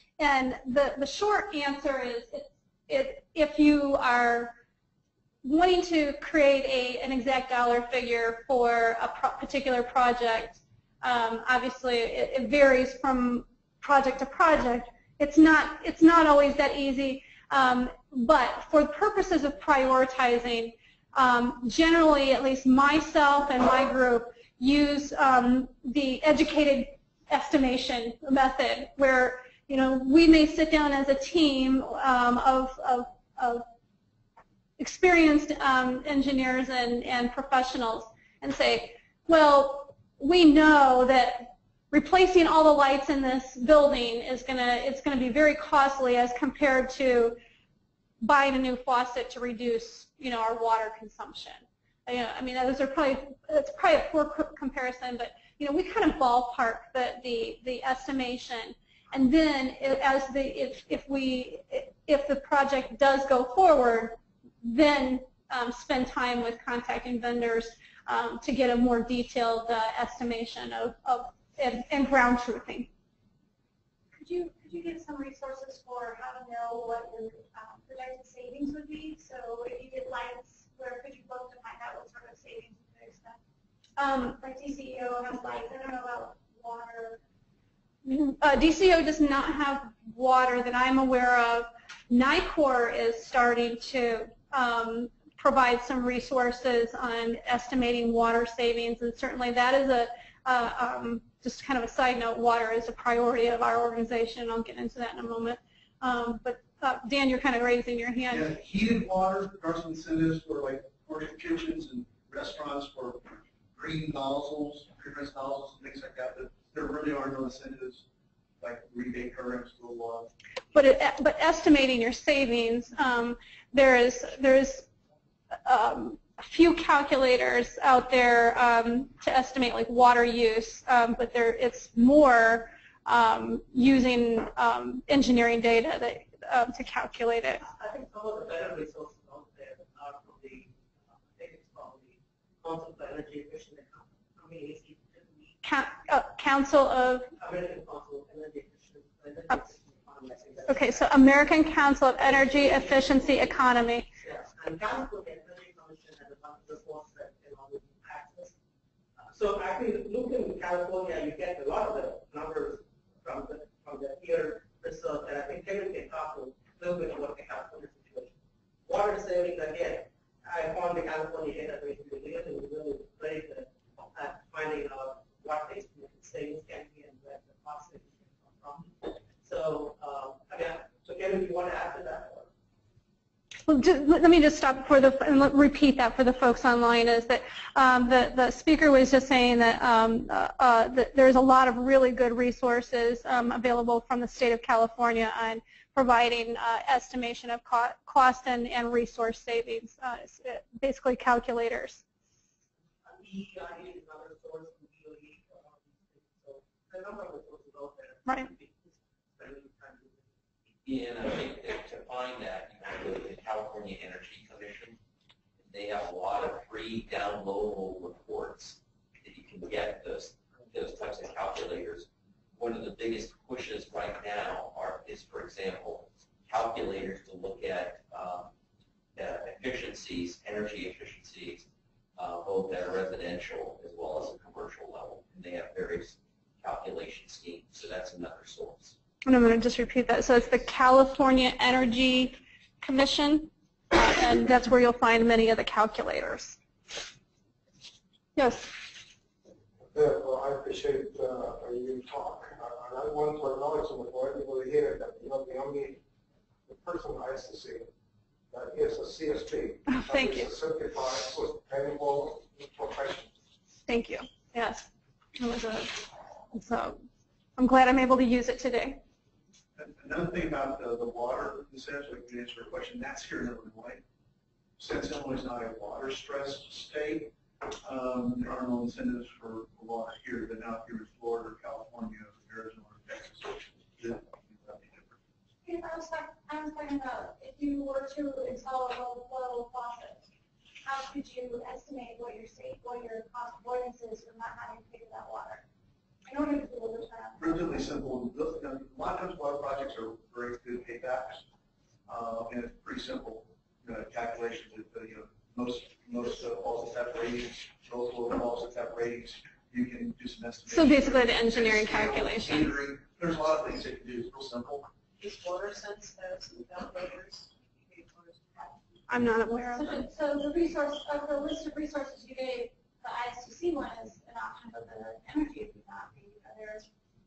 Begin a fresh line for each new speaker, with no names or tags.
And the, the short answer is, it, it, if you are wanting to create a, an exact dollar figure for a pro- particular project, um, obviously it, it varies from project to project. It's not, it's not always that easy. Um, but for purposes of prioritizing, um, generally, at least myself and my group use um, the educated estimation method, where you know we may sit down as a team um, of, of, of experienced um, engineers and, and professionals and say, well, we know that replacing all the lights in this building is going to it's going to be very costly as compared to buying a new faucet to reduce you know our water consumption. You know, I mean those are probably it's probably a poor comparison, but you know we kind of ballpark the the, the estimation, and then as the if if we if the project does go forward, then um, spend time with contacting vendors um, to get a more detailed uh, estimation of, of and, and ground truthing.
Could you, could you give some resources for how to know what your um, projected savings would be? So if you did lights, where could you look to find out what sort of savings you could expect?
Um,
Like DCEO has lights, I don't know about water.
uh, DCO does not have water that I'm aware of. NICOR is starting to um, provide some resources on estimating water savings, and certainly that is a uh, um, just kind of a side note. Water is a priority of our organization. I'll get into that in a moment. Um, but uh, Dan, you're kind of raising your hand.
Yeah, heated water, there are some incentives for like commercial kitchens and restaurants for green nozzles, green rinse nozzles and things like that, but there really are no incentives like rebate programs for water.
But it, but estimating your savings, um, there is there is um, a few calculators out there um, to estimate like water use, um, but there it's more um, using um, engineering data that, um, to calculate it.
I think some of the better resources out there are from the, uh, I think it's from the Council for Energy Efficient Economy. I mean, it's the
uh, Council of
American Council of Energy Efficient. Energy Efficient Economy, I think that's-
okay, so American Council of Energy Efficiency Economy.
And California Energy Commission has a bunch of reports that along with access. So actually, look in California, you get a lot of the numbers from the, from the year research, and I think Kevin can talk a little bit about the California situation. Water savings, again, I found the California data very really, really good at finding out what these savings can be and where the cost savings can come from. So, um, again, so Kevin, you want to add to that?
Let me just stop for the and repeat that for the folks online. Is that um, the the speaker was just saying that, um, uh, uh, that there's a lot of really good resources um, available from the state of California on providing uh, estimation of co- cost and, and resource savings, uh, uh, basically calculators.
EEI
and I think that to find that, you can go to the California Energy Commission. They have a lot of free downloadable reports that you can get those, those types of calculators. One of the biggest pushes right now are, is, for example, calculators to look at um, efficiencies, energy efficiencies, uh, both at a residential as well as a commercial level. And they have various calculation schemes, so that's another source.
And I'm going to just repeat that. So it's the California Energy Commission, uh, and that's where you'll find many of the calculators. Yes.
Yeah, well, I appreciate uh, you talk. Uh, And I want to acknowledge them for everybody here that you're not the only the person I used to see that is a CSP.
Oh, thank you.
certified, sustainable profession.
Thank you. Yes. It was a, so I'm glad I'm able to use it today.
Another thing about the, the water, essentially, to answer your question, that's here in Illinois. Since Illinois is not a water stressed state, um, there are no incentives for, water here, but now here in Florida, California, Arizona, Texas.
If I was talking, I was talking about if you were to install a low flow faucet, how could you estimate what your state, what your cost avoidance is from not having to pay for that water? In order to be able to turn
Relatively simple, Those- you know, a lot of times water projects are very good paybacks, uh, and it's pretty simple, you know, calculations, that, uh, you know, most, most uh, faucets have ratings, most flow faucets have ratings, you can do some estimations.
So basically the engineering
Scale,
calculations.
metering. There's a lot of things you can do, it's real simple.
Does WaterSense have calculators?
I'm not aware
So
of it.
the, so the resource, of the list of resources you gave, the ISTC one is an option, but the energy would not be. There's,